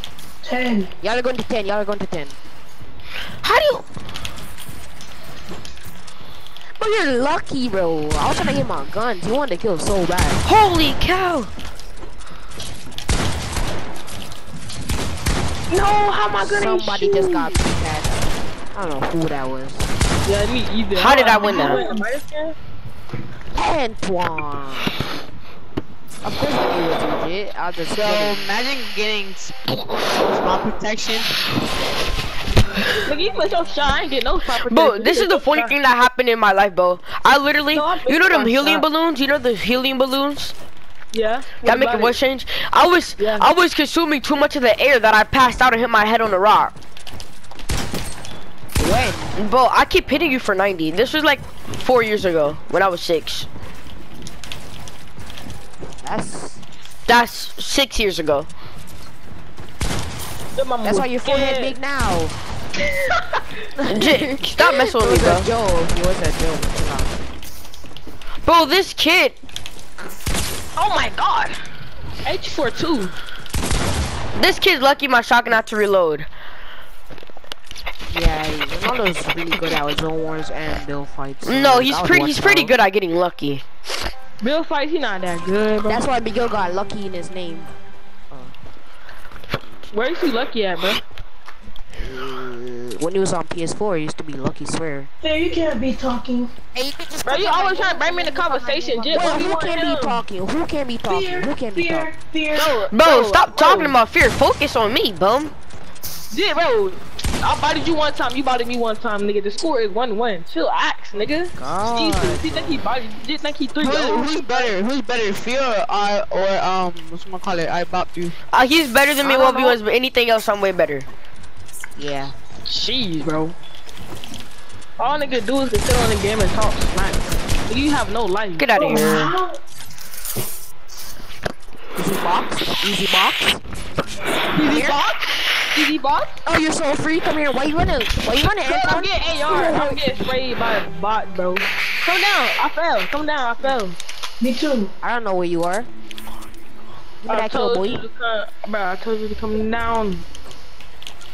Ten. Y'all are going to 10. Y'all are going to 10. How do you? But you're lucky, bro. I was trying to get my guns. You wanted to kill so bad. Holy cow! No, how am I gonna Somebody shoot? just got that. I don't know who that was. Yeah, me either. How did I Oh, win did you that? win Midas game? Antoine. Of course I knew it was legit. I just So imagine getting spot protection. Look, you put your shot. I ain't get no spot protection. Bro, this is the funny thing that happened in my life, bro. I literally, No, I'm you know them big helium shot. balloons? You know the helium balloons Yeah. that make a voice change? I was, Yeah. I was consuming too much of the air that I passed out and hit my head on the rock. When? Bro, I keep hitting you for 90. This was like four years ago when I was six. That's That's six years ago. that's why your forehead Yeah. big now. Stop messing with me, was a bro. joke. It was a joke. Bro, this kid, Oh my god. H42. this kid's lucky my shotgun had to reload. Yeah, Ronaldo's really good at his own wars and build fights. so No, he's pretty, he's pretty out. good at getting lucky. Build fight, he not that good, bro. That's why Miguel got lucky in his name. Where is he lucky at, bro? Uh, when he was on PS4, he used to be lucky, swear. There, you can't be talking. Hey, you can just Bro, you always trying to bring me in the conversation. Just Well, you who can him? be talking? Who can be talking? Fear, Who can be fear, talking? fear. Bro, Bro, stop bro. talking about fear. Focus on me, bum. Yeah, bro. I bodied you one time, you bodied me one time, nigga. The score is 1-1. Chill, axe, nigga. God. Jesus, he think he bodied, you think he 3 Who, who's better? Who's better, Fear or I or um what's my call it? I bop you. Uh, he's better than me I one don't v ones, but anything else, I'm way better. Yeah. Jeez, bro. All nigga do is to sit on the game and talk smack. You have no life. Get out of here. Wow. Easy box. Easy box. Easy box? Easy box? Oh, you're so free. Come here. Why you running? Why you running, Bro, I'm Anton? getting AR. I'm getting sprayed by a bot, bro. Come down. I fell. Come down. I fell. Me too. I don't know where you are. Give me I that kill, told boy. you to come. Bro, I told you to come down.